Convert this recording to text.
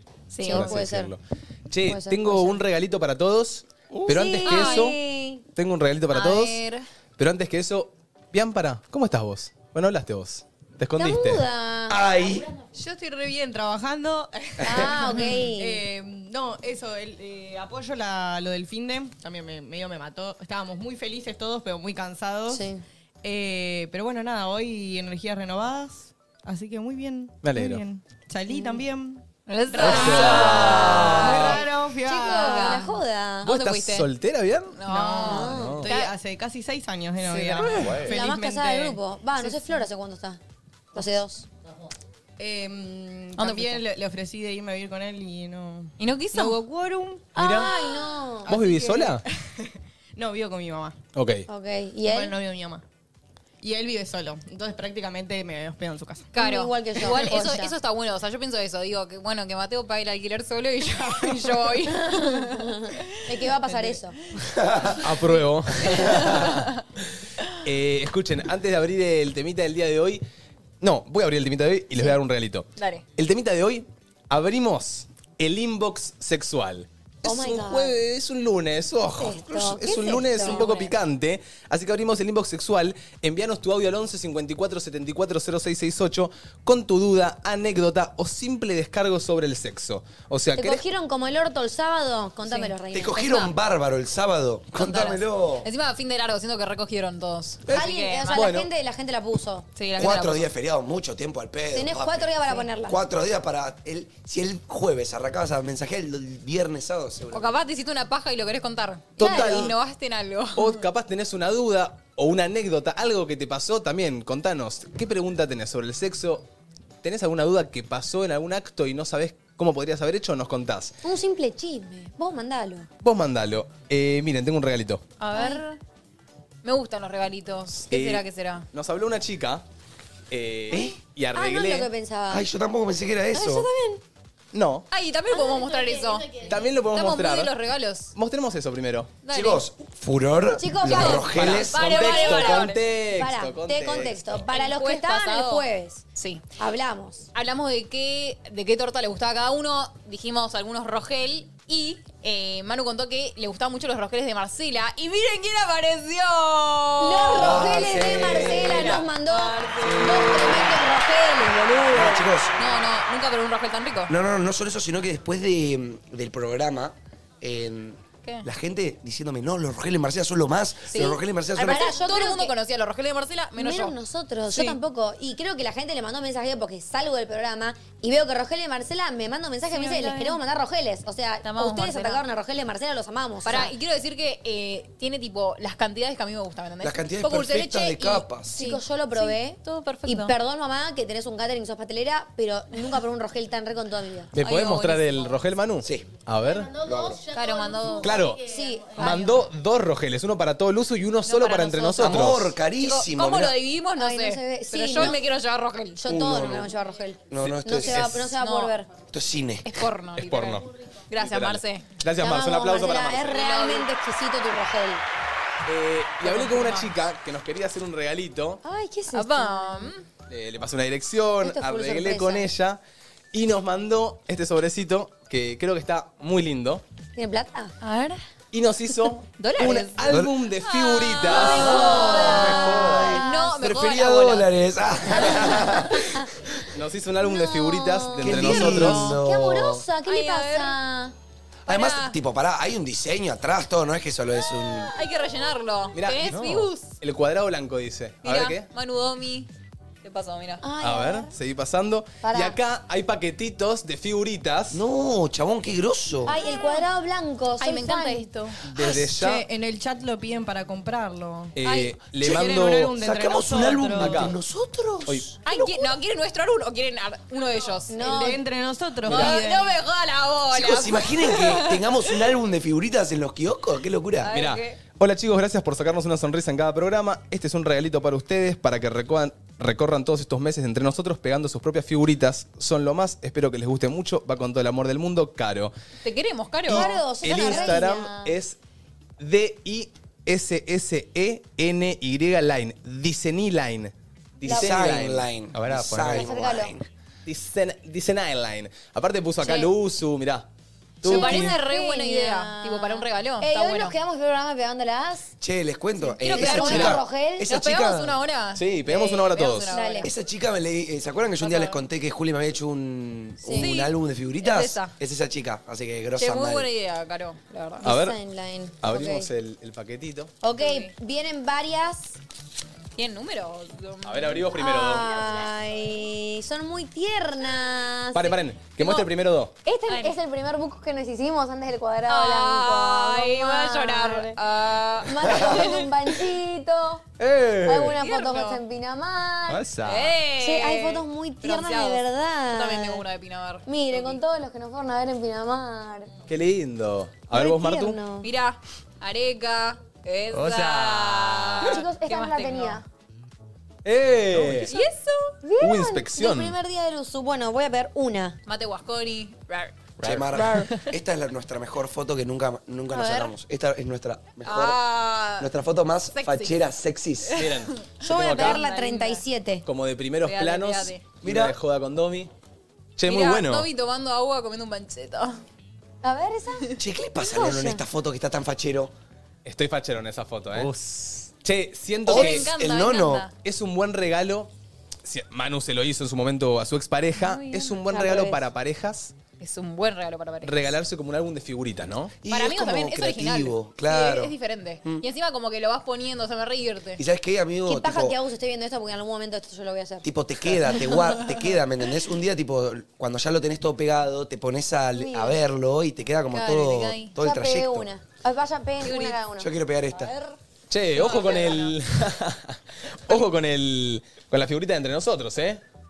Sí, Sí, por obvio. así puede ser. decirlo. Che, Puede ser, tengo puede ser. Uh, un regalito para todos. pero antes que Ay. eso, tengo un regalito para A todos. ver. Pero antes que eso, Bian, para, ¿cómo estás vos? Bueno, hablaste vos. Te escondiste. Ay. Yo estoy re bien trabajando. Ah, ok. Eh, no, eso, el, eh, apoyo la- lo del finde. También me, medio me mató. Estábamos muy felices todos, pero muy cansados. Sí. Eh, pero bueno, nada, hoy energías renovadas. Así que muy bien. Me alegro. Muy bien. Mm. Salí también. Ah. Muy raro, fui a- Chicos, la joda. ¿Vos dónde estás fuiste? soltera, bien? No, No. estoy hace casi seis años de Sí. novia. Ah, La más Felizmente. casada del grupo. Va, no sé Flor hace cuánto está. Hace dos. Eh, mm, también le, le ofrecí de irme a vivir con él y no. ¿Y no quiso? No hubo quórum. Ay, no. ¿Vos vivís sola? No, vivo con mi mamá. Ok. Ok, ¿y él? Con el novio de mi mamá. Y él vive solo. Entonces prácticamente me hospedo en su casa. Claro. Igual que yo, Igual eso, joya. eso está bueno. O sea, yo pienso eso. Digo, que bueno, que Mateo pague el alquiler solo y yo, y yo voy. Es que va a pasar eso. Ah, Apruebo. Eh, escuchen, antes de abrir el temita del día de hoy. No, voy a abrir el temita de hoy y les voy a dar un regalito. Dale. El temita de hoy, abrimos el inbox sexual. Oh es my un God. jueves, es un lunes, ojo. ¿Qué es esto? Es, ¿Qué un es lunes esto? un poco picante. Así que abrimos el inbox sexual. Envíanos tu audio al 11 54 74 0668 con tu duda, anécdota o simple descargo sobre el sexo. O sea, ¿Te querés- cogieron como el orto el sábado? Contámelo, Reina. Te cogieron bárbaro el sábado. Contámelo. Encima, fin de largo, siento que recogieron todos. Así Alguien, que, o sea, bueno. la, gente, la gente la puso. sí, la gente la Cuatro puso. días feriados, mucho tiempo al pedo. Tenés papi. cuatro días para ponerla. Cuatro días para. El, si el jueves arrancabas a mensajear, el viernes sábado seguro. O capaz te hiciste una paja y lo querés contar. Total. Y innovaste en algo. O capaz tenés una duda o una anécdota, algo que te pasó también. Contanos, ¿qué pregunta tenés sobre el sexo? ¿Tenés alguna duda que pasó en algún acto y no sabés cómo podrías haber hecho? Nos contás. Un simple chisme. Vos mandalo. Vos mandalo. Eh, miren, tengo un regalito. A ver. Me gustan los regalitos. ¿Qué Eh, será? ¿Qué será? Nos habló una chica eh, y Ah, no arreglé. es lo que pensaba. Ay, yo tampoco pensé que era eso. Ah, no, Ay, también podemos mostrar eso. también lo podemos Estamos muy de los mostrar. regalos. Mostremos eso primero. Dale. Chicos, furor. Chicos, los pará. rogeles. Pará. Vale, vale, contexto, vale, vale. contexto, Pará, te contexto. Para El los que jueves estaban pasado. el jueves, Sí. hablamos. Hablamos de qué, de qué torta le gustaba a cada uno. Dijimos algunos rogel. Y eh, Manu contó que le gustaban mucho los rogeles de Marcela. Y miren quién apareció. Los rogeles de sí. Marcela nos mandó dos tremendos rogeles, boludo. No, chicos. No, no, nunca probé un rogel tan rico. No, no, no, no solo eso, sino que después de, mm, del programa. eh, ¿Qué? La gente diciéndome, no, los rogeles Marcela son lo más. Sí. Los rogeles Marcela Al son lo más. parecer yo todo el creo mundo que- conocía los rogeles de Marcela, menos, Menos, yo. nosotros, Sí. yo tampoco. Y creo que la gente le mandó mensaje porque salgo del programa y veo que Rogelio y Marcela me mandan mensaje y me Sí, dicen, hola, les bien". queremos mandar Rogeles. O sea, Te amamos, ustedes Marcela. atacaron a Rogelio y Marcela, los amamos. O Pará, sea, y quiero decir que eh, tiene tipo las cantidades que a mí me gustan, ¿me ¿entendés? Las cantidades Poco dulce perfectas leche de capas. sí. Chicos, yo lo probé. Sí, todo perfecto. Y perdón, mamá, que tenés un catering, sos pastelera, pero nunca probé un Rogel tan rico en toda mi vida. ¿Me Ay, podés no, mostrar el buenísimo. Rogel, Manu? Sí. A ver. Mandó dos, ya Claro, todo mandó el dos. mundo Claro. sabe que- Sí. Mandó dos rogeles, uno para todo el uso y uno solo para, para entre nosotros. nosotros. Amor, Chicos, carísimo. ¿Cómo mirá. lo dividimos? No Ay, sé. no se ve. Sí, pero yo no. me quiero llevar rogel. Yo Uh, todo no, lo que no. me lleva Rogel. No, no, esto es- se va, es- no se va a no. volver. Esto es cine. Es porno. Es literal. porno. Gracias, Literal. Marce. Te Gracias, Marce. Un amamos, aplauso para Marcela, Marce. Es realmente exquisito tu Rogel. Eh, y hablé con una chica que nos quería hacer un regalito. Ay, ¿qué es esto? Apá, mm. Eh, le pasé una dirección, Esto es full arreglé sorpresa. con ella y nos mandó este sobrecito que creo que está muy lindo. ¿Tiene plata? A ver. Y nos hizo un Dólares. álbum de figuritas. Ay, no, me Prefería jodan, boludo. dólares. Ah. Nos hizo un álbum de figuritas de Qué entre lindo. nosotros. ¡Qué amorosa! ¿Qué Ay, le a ver. pasa? Además, tipo, pará, hay un diseño atrás, todo, no es que solo es un. Hay que rellenarlo. Mirá, ¿Tenés no. vibus? El cuadrado blanco dice. A Mirá, ver qué. Manu Domi. ¿Qué pasó? Mirá. Ay, A ver, seguí pasando. Pará. Y acá hay paquetitos de figuritas. No, chabón, qué grosso. Ay, el cuadrado blanco. Ay, soy me encanta fan. esto. Desde ya Che, en el chat lo piden para comprarlo. eh, Ay, le che, mando. quieren un álbum de entre Sacamos un álbum nosotros. de nosotros. Hoy. Ay, ¿qui- no, ¿quieren nuestro álbum o quieren ar- uno de ellos? El de entre nosotros No, piden. no me jodas la bola. Chicos, ¿se imaginen que tengamos un álbum de figuritas en los kioscos? ¡Qué locura! Ay, Mirá. qué- Hola chicos, gracias por sacarnos una sonrisa en cada programa. Este es un regalito para ustedes, para que recorran, recorran todos estos meses entre nosotros pegando sus propias figuritas. Son lo más, espero que les guste mucho. Va con todo el amor del mundo, Caro. Te queremos, Caro. Claro, sos El una Instagram reina. es E D-I-S-S-E-N-Y Line. Disney Line. Design line. A ver, a poner ahí. Design line. Disen- Disney Line. Aparte puso acá Sí. Luzu, mirá. Tuki. Me parece re buena Genia. idea. Tipo, para un regalo. Ey, está Eh, hoy bueno. nos quedamos en el programa pegándolas. Che, les cuento. eh, Quiero esa pegar un chica- Rogel. Esa ¿Nos chica, pegamos una hora? Sí, pegamos una hora Ah, pegamos todos. una hora. Dale. Esa chica me leí. eh, ¿Se acuerdan que yo un día les conté que Juli me había hecho un, un Sí. álbum de figuritas? Es esa. chica, así que Che, grosa muy mal. buena idea, Caro, la verdad. A ver, Design line. abrimos Ok. el, el paquetito. Ok, vienen varias. ¿Tienen número? A ver, abrimos primero dos. Ay, son muy tiernas. Paren, paren, que muestre primero dos. Este Ay. es el primer book que nos hicimos antes del cuadrado Ay, blanco. voy a llorar. Ah. Más con un banchito. ¡Eh! Alguna Tierno. foto que se empina mal. Pasa. Ah. ¡Eh! Sí, hay fotos muy tiernas Bronceados. de verdad. Yo también tengo una de Pinamar. Mire, con todos los que nos fueron a ver en Pinamar. ¡Qué lindo! A ver Re vos, Martu. tierno. Mirá, Areca, esa. O sea. Chicos, ¿Qué esta no más la tengo? tenía. ¡Eh! ¿Y eso? ¿Vieron? Hubo inspección. Del primer día del uso. Bueno, voy a pegar una. Mate Guasconi. rar. Che, Mar, esta es la- nuestra mejor foto que nunca, nunca nos ver. sacamos. Esta es nuestra mejor. Ah. nuestra foto más Sexy. fachera, sexys. Miren, Yo voy tengo a acá. pegar la Linda, linda. 37. como de primeros Pegale, planos. pegale. Mira, Mira. de joda con Domi. Che, Mirá, muy bueno. Dobby tomando agua comiendo un pancheto. A ver, esa. Che, ¿qué le pasa a Lolo en esta foto que está tan fachero? Estoy fachero en esa foto, eh. Vos. Che, siento Oh, Che, que me encanta, el me nono. encanta. es un buen regalo. Si- Manu se lo hizo en su momento a su expareja. Muy bien. Es un buen Al regalo revés. para parejas Es un buen regalo para pareja. regalarse como un álbum de figuritas, ¿no? Y para es amigos como también, es creativo, original. Sí, Claro. es, diferente. Y encima como que lo vas poniendo, se me reírte. y sabes qué, amigo, Qué paja tipo, que hago si estoy viendo esto porque en algún momento esto yo lo voy a hacer. tipo, te queda, te guarda, te queda, ¿me entendés? Un día, tipo, cuando ya lo tenés todo pegado, te pones a, le- a verlo y te queda como Claro, todo, te queda ahí. todo el ya pegué trayecto. una. Ay, vaya, peguen una cada uno. Yo quiero pegar esta. Che, ojo con el. ojo con el. con la figurita de entre nosotros, ¿eh?